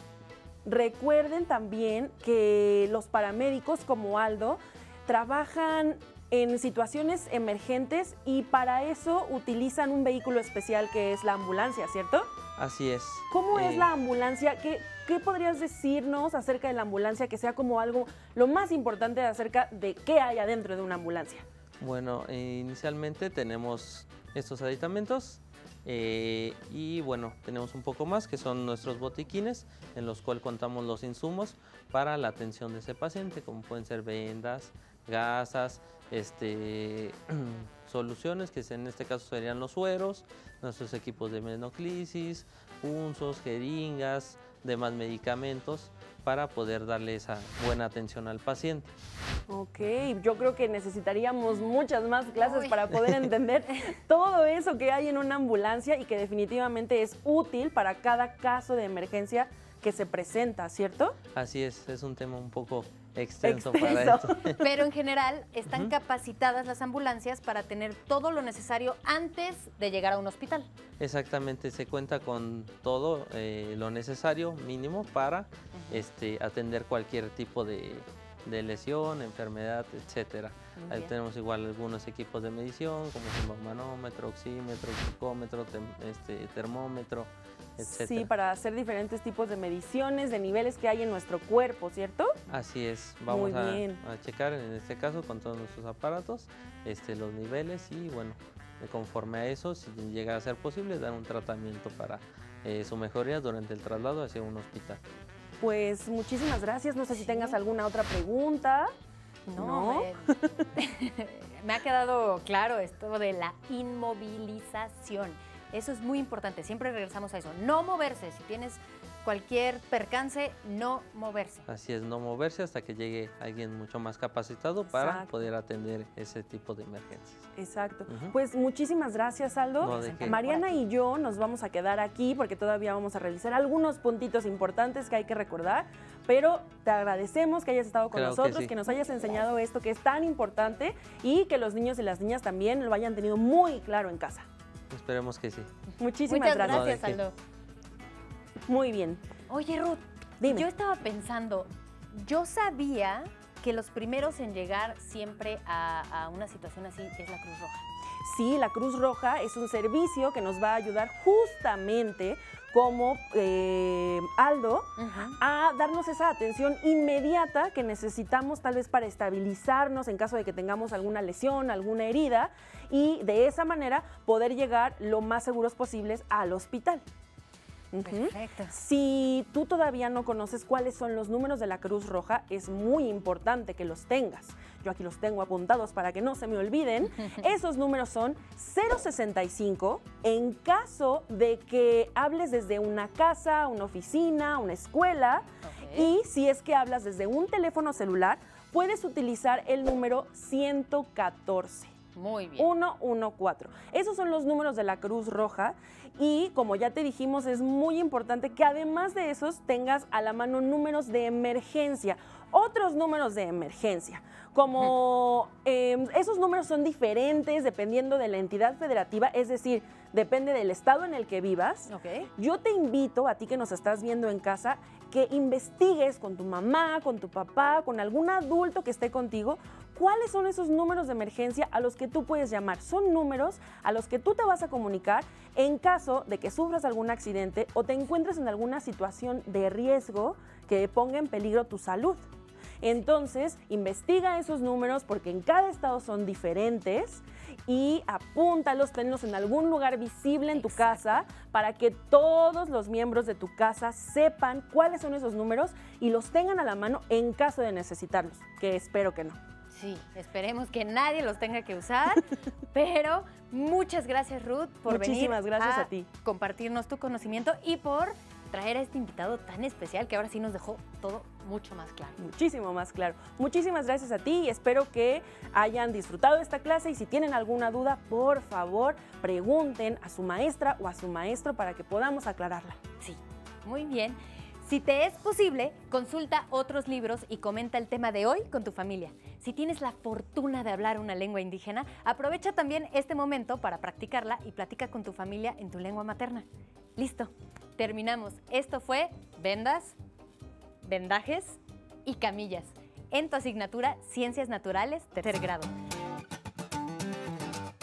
Recuerden también que los paramédicos como Aldo trabajan en situaciones emergentes y para eso utilizan un vehículo especial que es la ambulancia, ¿cierto? Así es. ¿Cómo es Eh, la ambulancia? ¿Qué, qué podrías decirnos acerca de la ambulancia que sea como algo lo más importante acerca de qué hay adentro de una ambulancia? Bueno, inicialmente tenemos estos aditamentos eh, y bueno, tenemos un poco más que son nuestros botiquines en los cuales contamos los insumos para la atención de ese paciente, como pueden ser vendas, gasas, este, soluciones, que en este caso serían los sueros, nuestros equipos de menoclisis, punzos, jeringas, demás medicamentos para poder darle esa buena atención al paciente. Ok, yo creo que necesitaríamos muchas más clases Uy. para poder entender todo eso que hay en una ambulancia y que definitivamente es útil para cada caso de emergencia que se presenta, ¿cierto? Así es, es un tema un poco extenso, para esto. Pero en general están capacitadas las ambulancias para tener todo lo necesario antes de llegar a un hospital. Exactamente, se cuenta con todo eh, lo necesario mínimo para este, atender cualquier tipo de, de lesión, enfermedad, etcétera. Ahí tenemos igual algunos equipos de medición, como el manómetro, oxímetro, glucómetro, tem- este, termómetro, Sí, para hacer diferentes tipos de mediciones, de niveles que hay en nuestro cuerpo, ¿cierto? Así es, vamos Muy a, bien. a checar en este caso con todos nuestros aparatos este, los niveles y bueno, conforme a eso, si llega a ser posible, dar un tratamiento para eh, su mejoría durante el traslado hacia un hospital. Pues muchísimas gracias. No sé si Sí. tengas alguna otra pregunta. No, ¿No? Me, me ha quedado claro esto de la inmovilización. Eso es muy importante, siempre regresamos a eso. No moverse, si tienes cualquier percance, no moverse. Así es, no moverse hasta que llegue alguien mucho más capacitado para poder atender ese tipo de emergencias. Exacto. Pues muchísimas gracias, Aldo. Mariana y yo nos vamos a quedar aquí porque todavía vamos a realizar algunos puntitos importantes que hay que recordar, pero te agradecemos que hayas estado con Claro que nosotros, sí. que nos hayas enseñado esto que es tan importante y que los niños y las niñas también lo hayan tenido muy claro en casa. Esperemos que sí. Muchísimas Muchas gracias. No, ¿de gracias? Aldo. Muy bien. Oye, Ruth, Dime. yo estaba pensando, yo sabía que los primeros en llegar siempre a, a una situación así es la Cruz Roja. Sí, la Cruz Roja es un servicio que nos va a ayudar justamente como eh, Aldo a darnos esa atención inmediata que necesitamos tal vez para estabilizarnos en caso de que tengamos alguna lesión, alguna herida y de esa manera poder llegar lo más seguros posibles al hospital. Perfecto. Si tú todavía no conoces cuáles son los números de la Cruz Roja, es muy importante que los tengas. Yo aquí los tengo apuntados para que no se me olviden. Esos números son 065 en caso de que hables desde una casa, una oficina, una escuela. Y si es que hablas desde un teléfono celular, puedes utilizar el número 114. Muy bien. 114. Esos son los números de la Cruz Roja y como ya te dijimos es muy importante que además de esos tengas a la mano números de emergencia, otros números de emergencia. Como eh, esos números son diferentes dependiendo de la entidad federativa, es decir, depende del estado en el que vivas. Yo te invito a ti que nos estás viendo en casa que investigues con tu mamá, con tu papá, con algún adulto que esté contigo, cuáles son esos números de emergencia a los que tú puedes llamar. Son números a los que tú te vas a comunicar en caso de que sufras algún accidente o te encuentres en alguna situación de riesgo que ponga en peligro tu salud. Entonces, investiga esos números porque en cada estado son diferentes y apúntalos, tenlos en algún lugar visible en tu casa para que todos los miembros de tu casa sepan cuáles son esos números y los tengan a la mano en caso de necesitarlos, que espero que no. Sí, esperemos que nadie los tenga que usar, pero muchas gracias Ruth por venir Muchísimas gracias a ti. compartirnos tu conocimiento y por traer a este invitado tan especial que ahora sí nos dejó todo mucho más claro. Muchísimo más claro. Muchísimas gracias a ti y espero que hayan disfrutado esta clase y si tienen alguna duda, por favor, pregunten a su maestra o a su maestro para que podamos aclararla. Sí, muy bien. Si te es posible, consulta otros libros y comenta el tema de hoy con tu familia. Si tienes la fortuna de hablar una lengua indígena, aprovecha también este momento para practicarla y platica con tu familia en tu lengua materna. Listo, terminamos. Esto fue vendas, vendajes y camillas en tu asignatura Ciencias Naturales, tercer grado.